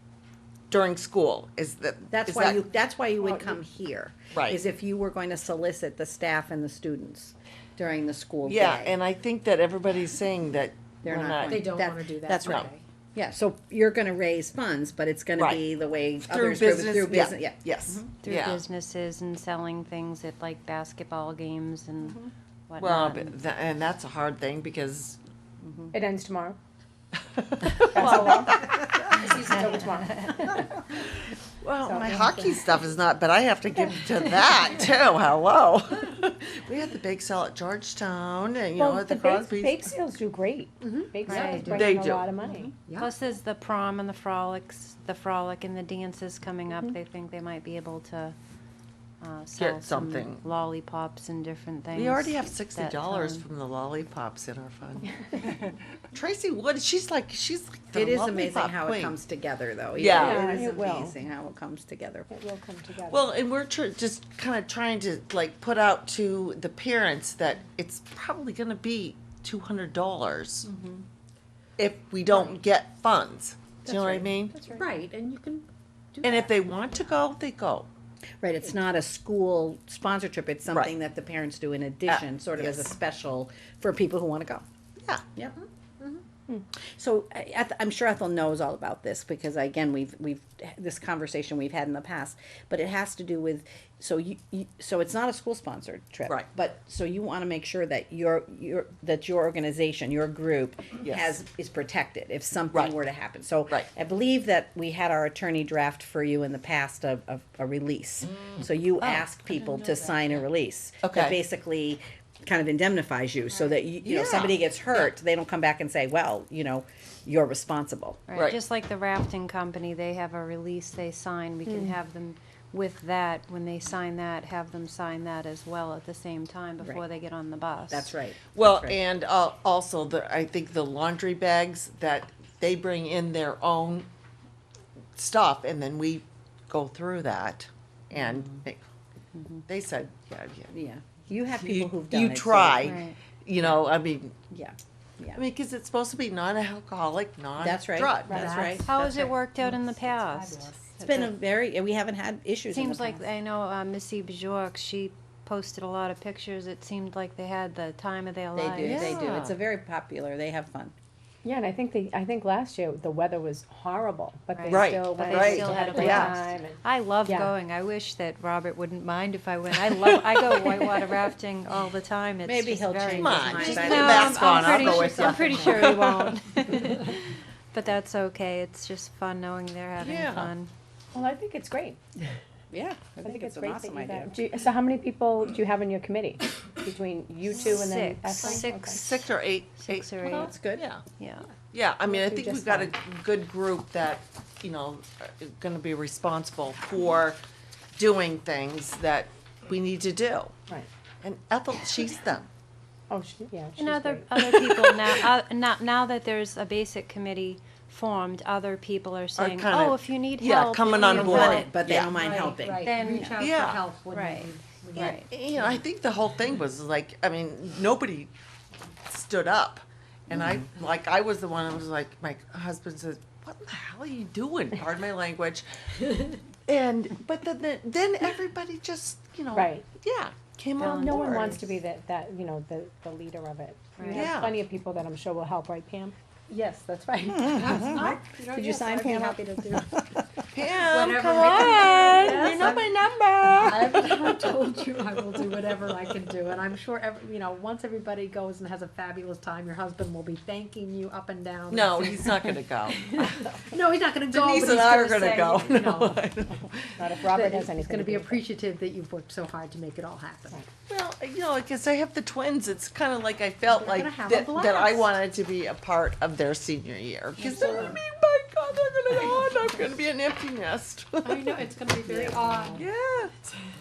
during school, is that? That's is why that- you, that's why you would come here. Right. Is if you were going to solicit the staff and the students during the school day. Yeah, and I think that everybody's saying that They're we're not not, going They don't That- wanna do that. that's do right. they? Yeah, so you're gonna raise funds, but it's gonna Right. be the way through others, do it, business, through business, yeah, Mm-hmm. yeah. yes, through yeah. businesses and selling things at like basketball games and Mm-hmm. Well, whatnot. but tha- and that's a hard thing because, It ends tomorrow. It's over tomorrow. well, So- my hockey stuff is not, but I have to give to that too, hello. We had the bake sale at Georgetown and, you know, Well, at the the bake, bake Crosby's. sales do great. Bake sales Right. Mm-hmm. bring They in a do. lot of money. Plus, there's the prom and the frolics, the frolic and the dances coming Mm-hmm. up. They think they might be able to uh, sell some something. lollipops and different things. We already have sixty that um, dollars time. from the lollipops in our fund. Tracy Wood, she's like, she's like the It is amazing lollipop how it queen. comes together, though. Yeah. It Yeah, is it will. amazing how it comes together. It will come together. Well, and we're tr- just kind of trying to like put out to the parents that it's probably going to be two hundred dollars if we don't get funds. Do you know what I mean? Right, and you can do And if that. they want to go, they go. Right, it's not a school sponsor trip, it's something that the parents do in addition, sort of as a Uh, yes. special for people who wanna go. Yeah. Yep. Mm-hmm. Mm-hmm. So I- Eth- I'm sure Ethel knows all about this because again, we've, we've, this conversation we've had in the past, but it has to do with, so you, you- so it's not a school sponsored trip. Right. But, so you want to make sure that your, your, that your organization, your group Yes. has, is protected if Right. something were to happen. So Right. I believe that we had our attorney draft for you in the past of, of a release. So you ask people to sign a release. Mm. Okay. That basically kind of indemnifies you so that you, you know, Yeah. somebody gets hurt, they don't come back and say, well, you know, you're responsible. Right. Right. Just like the rafting company, they have a release they sign. We Mm. can have them with that when they sign that, have them sign that as well at the same time before Right. they get on the bus. That's right. Well, That's right. and uh, also the I think the laundry bags that they bring in their own stuff, and then we go through that, and Mm-hmm. they, they said, yeah, yeah. Yeah, you have Mm-hmm. people you, who've done you it. so- tried. Right. You know, I mean, Yeah, I mean, because it's supposed to be non-alcoholic, that's right, non-drug. that's right. How that's has it right. worked out in the past? It's been a very, we haven't had issues in the Seems like, past. I know uh, Missy Bjork, she posted a lot of pictures. It seemed like they had the time of their They lives. do, they do. Yeah. It's a very popular, they have fun. Yeah, and I think the, I think last year, the weather was horrible, but they Right. still But went. they and still had a great blast. time and- I love Yeah. going. I wish that Robert wouldn't mind if I went. I love. I go whitewater rafting all the time. It's Maybe just he'll very change Come his on, mind. just by put the a time. No, mask I'm- on, I'll I'm go pretty with sure, ya. I'm pretty sure he won't. but that's okay. It's just fun knowing they're having Yeah. fun. Well, I think it's great. Yeah, I I think it's an great that awesome you've idea. had- do you- So how many people do you have on your committee? Between you two and then Six. Ashley? Six. Six or eight. Six eight. or Well, eight. that's good. Yeah, Yeah. yeah. I mean, I Do think we've just got a good group that, you know, are going to be responsible for doing things that we need to do. Okay. Right. And Ethel, she's them. Oh, she, yeah, she's And other great. other people now, uh, now now that there's a basic committee formed, other people are saying, kinda- "Oh, if you need yeah, help, if coming you on need board. help, But they Yeah. don't mind Right, helping. right. Then- Reach out Yeah. for help when Right. needed. When Right. needed. You know, I think the whole thing was like, I mean, nobody stood up. And I, Mm-hmm. like, I was the one, I was like, my husband says, what the hell are you doing? Pardon my language. And, but then- then, then everybody just, you know, Right. yeah, came Well, on No board. one wants to be the, that, you know, the, the leader of it. You Right. Yeah. have plenty of people that I'm sure will help, right Pam? Yes, that's right. Mm-hmm. Did you sign Pam up? Pam, Whatever come we can do. on, Yes, you know I'm- my number. I've I told you I will do whatever I can do, and I'm sure every, you know, once everybody goes and has a fabulous time, your husband will be thanking you up and down. No, he's not gonna go. No, he's not gonna go, but Denise he's and I gonna are gonna say, go. you know, No, I know. Not if that Robert has anything he's gonna to be do with it. appreciative that you've worked so hard to make it all happen. Well, you know, because I have the twins, it's kind of like I felt They're like gonna have a that, that I blast. wanted to be a part of their senior year. Because they're gonna be, my God, they're gonna go on, I'm gonna be an empty nest. I know, it's gonna be very odd. yeah.